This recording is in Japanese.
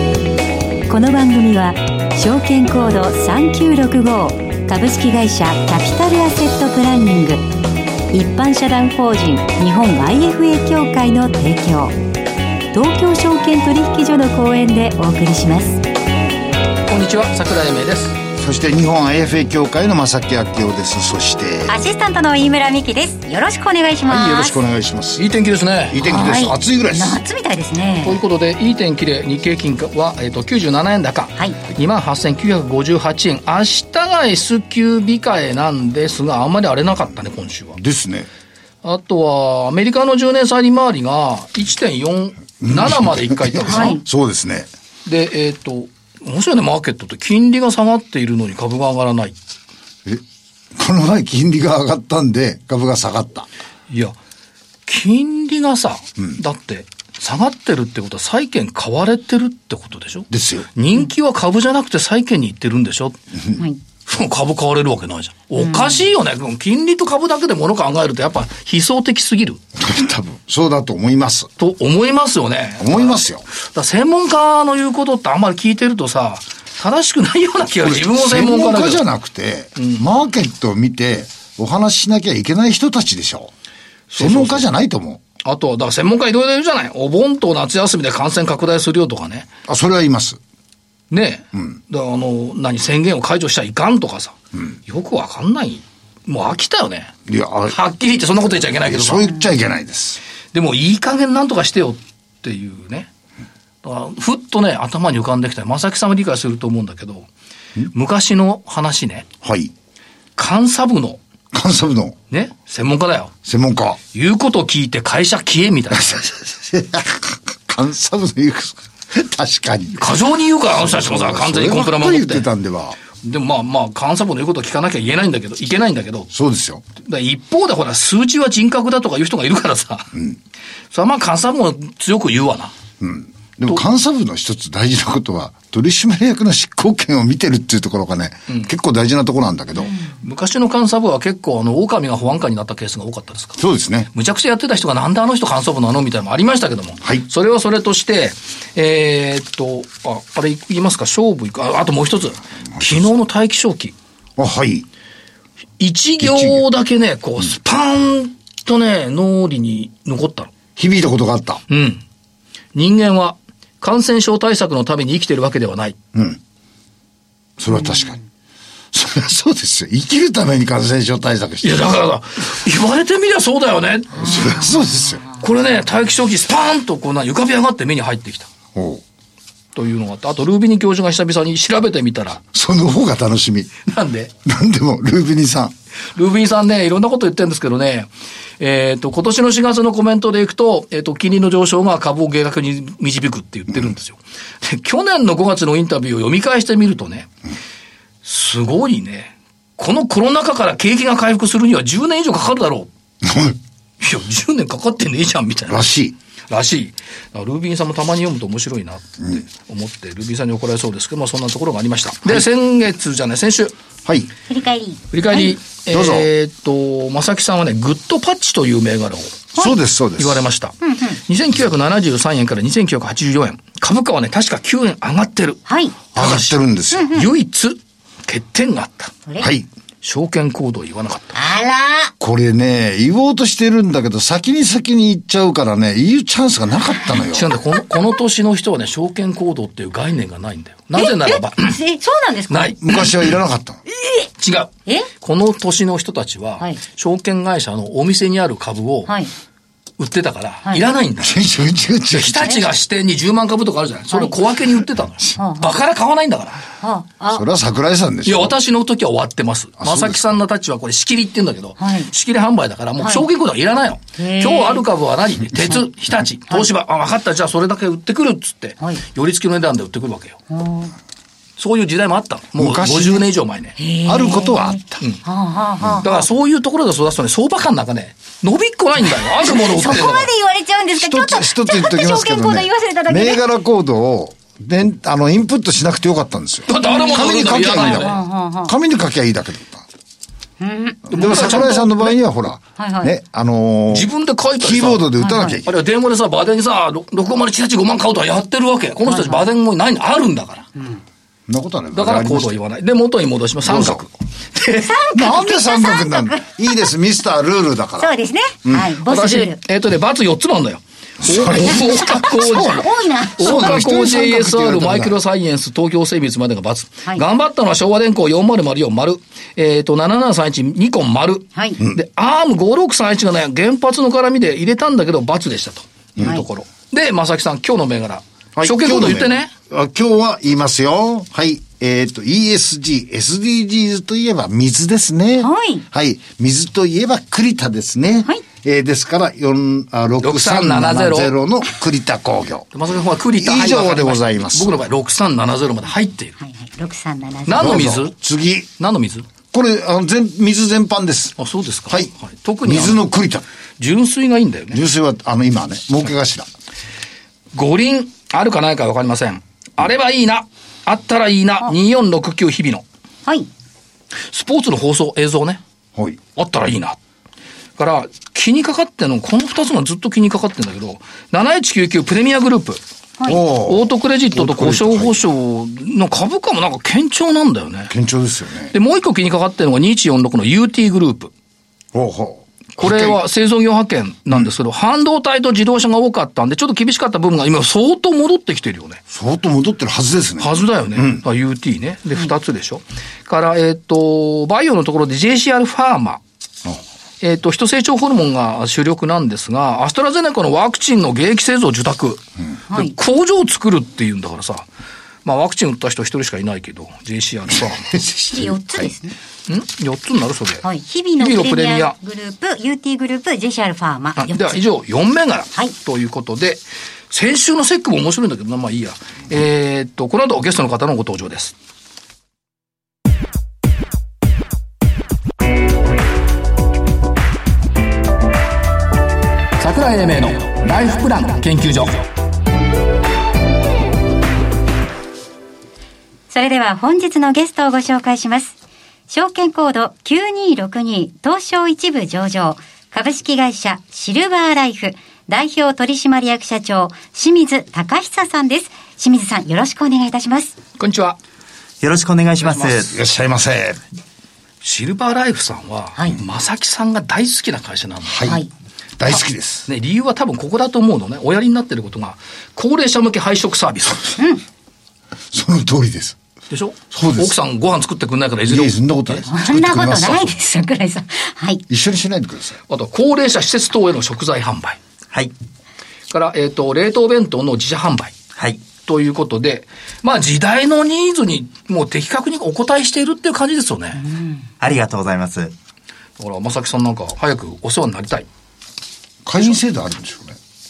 この番組は証券コード3965株式会社キャピタルアセットプランニング一般社団法人日本 IFA 協会の提供東京証券取引所の講演でお送りしますこんにちは桜井英明ですそして日本 IFA 協会の正木明夫ですそしてアシスタントの飯村美希ですよろしくお願いします、はいよろしくお願いしますいい天気ですねいい天気ではす暑いぐらいです夏みたいですというねことでいい天気で日経金価は、えっと97円高、はい2万8958円明日が S q 美化えなんですがあんまり荒れなかったね今週はですねあとはアメリカの10年債利回りが1.47まで1回いったんですよ、はいそうですねでえっ、と面白いねマーケットって金利が下がっているのに株が上がらないえこの前金利が上がったんで株が下がった いや金利がさ、だって下がってるってことは債券買われてるってことでしょですよ人気は株じゃなくて債券に行ってるんでしょ、はい株買われるわけないじゃん。おかしいよね。金利と株だけで物考えるとやっぱ悲壮的すぎる多分そうだと思いますと思いますよね。思いますよだから専門家の言うことってあんまり聞いてるとさ、正しくないような気が自分も専門家だけじどゃ。なくて、マーケットを見てお話ししなきゃいけない人たちでしょ専門家じゃないと思うあとは、だから専門家いろいろいるじゃない。お盆と夏休みで感染拡大するよとかね。あそれは言いますねえ。だからあの、何、宣言を解除しちゃいかんとかさ。よくわかんない。もう飽きたよね。いやあれはっきり言ってそんなこと言っちゃいけないけどさそう。言っちゃいけないですでもいい加減なんとかしてよっていうね。だからふっとね、頭に浮かんできた。正木さんは理解すると思うんだけど、昔の話ね、はい監査部の、監査部のね、専門家だよ。専門家言うこと聞いて会社消えみ たいな。監査部の言う確かに過剰に言うから、あの人たちもさ、完全にコンプラそれば守っっかり言て。ってたんではでもまあまあ、監査部の言うこと聞かなきゃ言えないんだけど、いけないんだけど、そうですよだから一方でほら、数値は人格だとかいう人がいるからさ、それはまあ監査部も強く言うわな。うんでも監査部の一つ大事なことは取締役の執行権を見てるっていうところがね、結構大事なところなんだけど、昔の監査部は結構、あの、狼が保安官になったケースが多かったですかそうですねむちゃくちゃやってた人がなんであの人感想部なのみたいなのもありましたけども。はいそれはそれとして、えーっと、あ、あれ言いますか、勝負いく。ああともう一つ。昨日の大気象期。あはい一行だけね、こう、スパーンとね、脳裏に残ったの。響いたことがあったうん。人間は感染症対策のために生きてるわけではない。うんそれは確かに、それはそうですよ生きるために感染症対策しいてや、るだから、言われてみりゃそうだよね。それはそうですよこれね、大気象期スパーンとこうな、浮かび上がって目に入ってきた。おうというのがあって、あとルービニ教授が久々に調べてみたら、その方が楽しみなんで何でもルービニさんルービンさんね、いろんなこと言ってるんですけどね、えっ、と、今年の4月のコメントでいくと、えっ、と、金利の上昇が株を下落に導くって言ってるんですよ。で去年の5月のインタビューを読み返してみるとね、すごいね、このコロナ禍から景気が回復するには10年以上かかるだろう。いや、10年かかってねえじゃん、みたいなら。しいらしい。だからルービンさんもたまに読むと面白いなって思って、ルービンさんに怒られそうですけど、まあそんなところがありました。で、先月じゃない、先週。はい振り返り振り返り、どうぞえーっと、正木さんはね、グッドパッチという銘柄をそうですそうです言われました。2973円から2984円。株価はね、確か9円上がってる。はい上がってるんですよ、唯一、欠点があった。それはい証券行動を言わなかった。あらこれね、言おうとしてるんだけど、先に先に言っちゃうからね、言うチャンスがなかったのよ。違うんだ、この、 この年の人はね、証券行動っていう概念がないんだよ。なぜならば、ええそうなんですかない。昔はいらなかったの。違う。えこの年の人たちは、はい証券会社のお店にある株をはい売ってたから、はいい、らないんだよ。違う違う違う日立が支店に10万株とかあるじゃない。それを小分けに売ってたの。バカら買わないんだから。ああそれは桜井さんでいしや、ょ。私の時は終わってます。そまうですかさきさんのたちはこれ仕切りって言うんだけど、はい仕切り販売だからもう証券コードはいらないの。へー今日ある株は何鉄、日立、東芝、あ、分かった、じゃあそれだけ売ってくるっつって、はい寄り付きの値段で売ってくるわけよ。そういう時代もあったの。もう昔50年以上前ね。あることはあった。はあはあはあだからそういうところで育つとね、相場感なんかね、伸びっこないんだよ。あるものを売っそてこんだまでから。言われちゃうんですかちょ一っとつ、一つ言っときますけちょっと証券どコードね言わせていただ。け銘て柄コードを、でんあの、インプットしなくてよかったんですよ。 だってあるものを紙売るにの書はいきゃらいいないんよだね。から。紙に書きゃいいだけだった。でも桜井さんの場合にはほら、はいはいね、あのー自分で書いたりさキーボードで打たなきゃいけあない。れは電話でさ、バーデンにさ、ろ650185万買うとはやってるわけ。この人たちバーデンもないのあるんだから。そんなことはね、だから我々ありコまーしドたは言よわない。で、元に戻します。三角。でなんで三角になるのいいです、ミスタールールだから。そうですね。はい。ボスルール。私えっとね、罰4つもあるのよ。それ大田工事。多いな。そうなの大人工に事三角って言われ ASR たらマイクロサイエンス東京精密までが×、はい頑張ったのは昭和電工4004丸えっ、と7731ニコン丸、はいでアーム5631がね原発の絡みで入れたんだけど×でしたというところ、で正木さん今日の銘柄はい初見こと言ってね。今日のねあ今日は言いますよ。はい。えっ、と、ESG、SDGs といえば水ですね。はいはい。水といえば栗田ですね。はいえーですから、4あ6370の栗田工業。正木さんはクリタ以上でございます僕の場合6370まで入っているはいはい。六三七何のどう水ぞ次。何の水これ、あの、全、水全般です。あそうですかはい。特にあの水の栗田。純水がいいんだよね流水は、あの、今ね、儲け頭。五輪あるかないかわかりません。あればいいな。あったらいいな。2469日々の。はい。スポーツの放送、映像ね。はい。あったらいいな。から、気にかかってんの、この二つがずっと気にかかってんだけど、7199プレミアグループ。はいおオおートクレジットと故障保証の株価もなんか堅調なんだよね。堅調ですよね。で、もう一個気にかかってるのが2146の UT グループ。ほうほう。これは製造業派遣なんですけど、半導体と自動車が多かったんで、ちょっと厳しかった部分が今相当戻ってきてるよね。相当戻ってるはずですね。はずだよね。だから UT ね。で、2つでしょ。から、えっ、と、バイオのところで JCR ファーマ。えっ、と、人成長ホルモンが主力なんですが、アストラゼネカのワクチンの現役製造受託。はいで工場を作るっていうんだからさ、まあワクチン打った人一人しかいないけど、JCR ファー四つですね。マ。ん ?4 つになるそれ。はい。日々の日々プのレミアプグループ、UT グループ、ジェシャルファーマ。はい四つでは以。上4銘柄はいということで、先週のセックも面白いんだけどな、まあいいや。えーっと、この後ゲストの方のご登場です。桜井英明のライフプラン研究所。それでは本日のゲストをご紹介します。証券コード9262東証一部上場株式会社シルバーライフ代表取締役社長清水隆久さんです。清水さんよろしくお願いいたします。こんにちは。よろしくお願いします。いらっしゃいませ。シルバーライフさんは、はい正木さんが大好きな会社なんだ。はい。はい大好きです。ね、理由は多分ここだと思うのね。おやりになってることが、高齢者向け配食サービス。その通りです。でしょそうです奥さんご飯作ってくんないからいずいれえ、そんなことないです。そんなこと作ってないできますすよ、桜井さん。はい。一緒にしないでください。あとは高齢者施設等への食材販売。はい。から、えっ、と、冷凍弁当の自社販売。はい。ということで、まあ時代のニーズにもう的確にお答えしているっていう感じですよね。ありがとうございます。だから、まさきさんなんか早くお世話になりたい。会員制度あるんでしょうね。